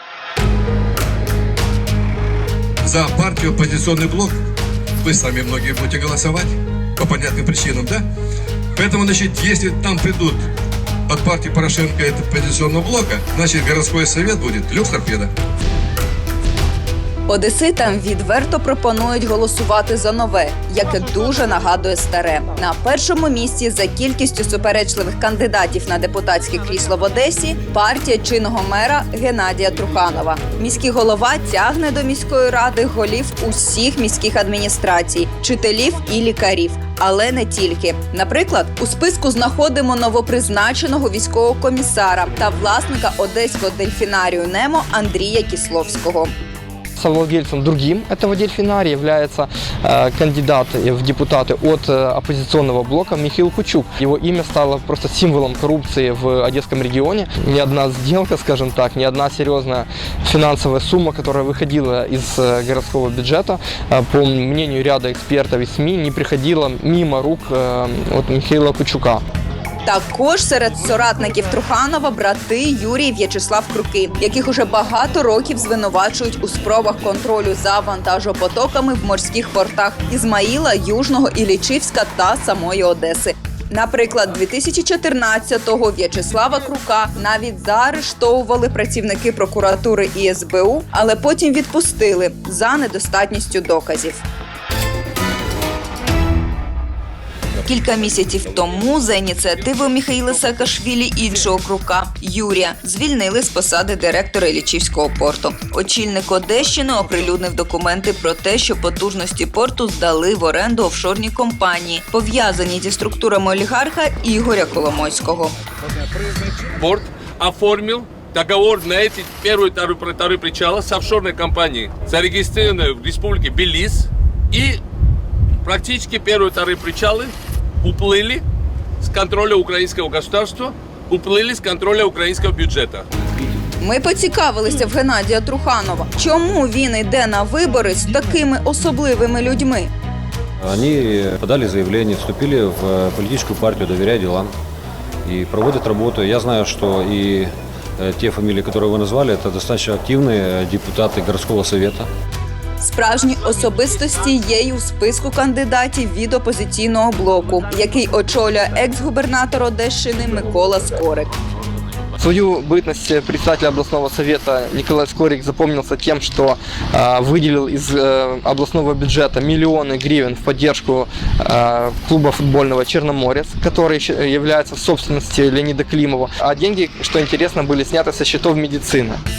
За партію опозиційний блок» Ви самі многі будете голосовать по понятним причинам, да? Поэтому, значит, если там придут от партии Порошенко и оппозиционного блока, значит, городской совет будет люкс-торпеда. Одеситам відверто пропонують голосувати за нове, яке дуже нагадує старе. На першому місці за кількістю суперечливих кандидатів на депутатське крісло в Одесі партія чинного мера Геннадія Труханова. Міський голова тягне до міської ради голів усіх міських адміністрацій, вчителів і лікарів. Але не тільки. Наприклад, у списку знаходимо новопризначеного військового комісара та власника одеського дельфінарію Немо Андрія Кісловського. Совладельцем другим этого дельфинария является э, кандидат в депутаты от э, оппозиционного блока Михаил Кучук. Его имя стало просто символом коррупции в Одесском регионе. Ни одна сделка, скажем так, ни одна серьезная финансовая сумма, которая выходила из э, городского бюджета, по мнению ряда экспертов и СМИ, не приходила мимо рук э, от Михаила Кучука. Також серед соратників Труханова брати Юрій В'ячеслав Круки, яких уже багато років звинувачують у спробах контролю за вантажопотоками в морських портах Ізмаїла, Южного Іллічівська та самої Одеси. Наприклад, 2014-го В'ячеслава Крука навіть заарештовували працівники прокуратури і СБУ, але потім відпустили за недостатністю доказів. Кілька місяців тому за ініціативи Міхаїла Саакашвілі іншого крука Юрія звільнили з посади директора Ілічівського порту. Очільник Одещини оприлюднив документи про те, що потужності порту здали в оренду офшорні компанії, пов'язані зі структурами олігарха Ігоря Коломойського. Порт оформив договор на эти первый, тари второй причала с офшорной компанией, зарегистрированной в республике Белиз. і практически первые, тари причали уплыли с контроля українського государства, уплыли з контроля українського бюджету. Ми поцікавилися в Геннадія Труханова, чому він йде на вибори з такими особливими людьми. Вони подали заявлення, вступили в е, політичну партію «Доверяй ділам і проводять роботу. Я знаю, що і е, ті фамілії, які ви назвали, це достатньо активні е, депутати городского совету справжні особистості є й у списку кандидатів від опозиційного блоку, який очолює екс-губернатор Одещини Микола Скорик. Свою бытность председателя областного совета Николай Скорик запомнился тем, что э, е, выделил из э, е, областного бюджета миллионы гривен в поддержку э, е, клуба футбольного «Черноморец», который является в собственности Леонида Климова. А деньги, что интересно, были сняты со счетов медицины.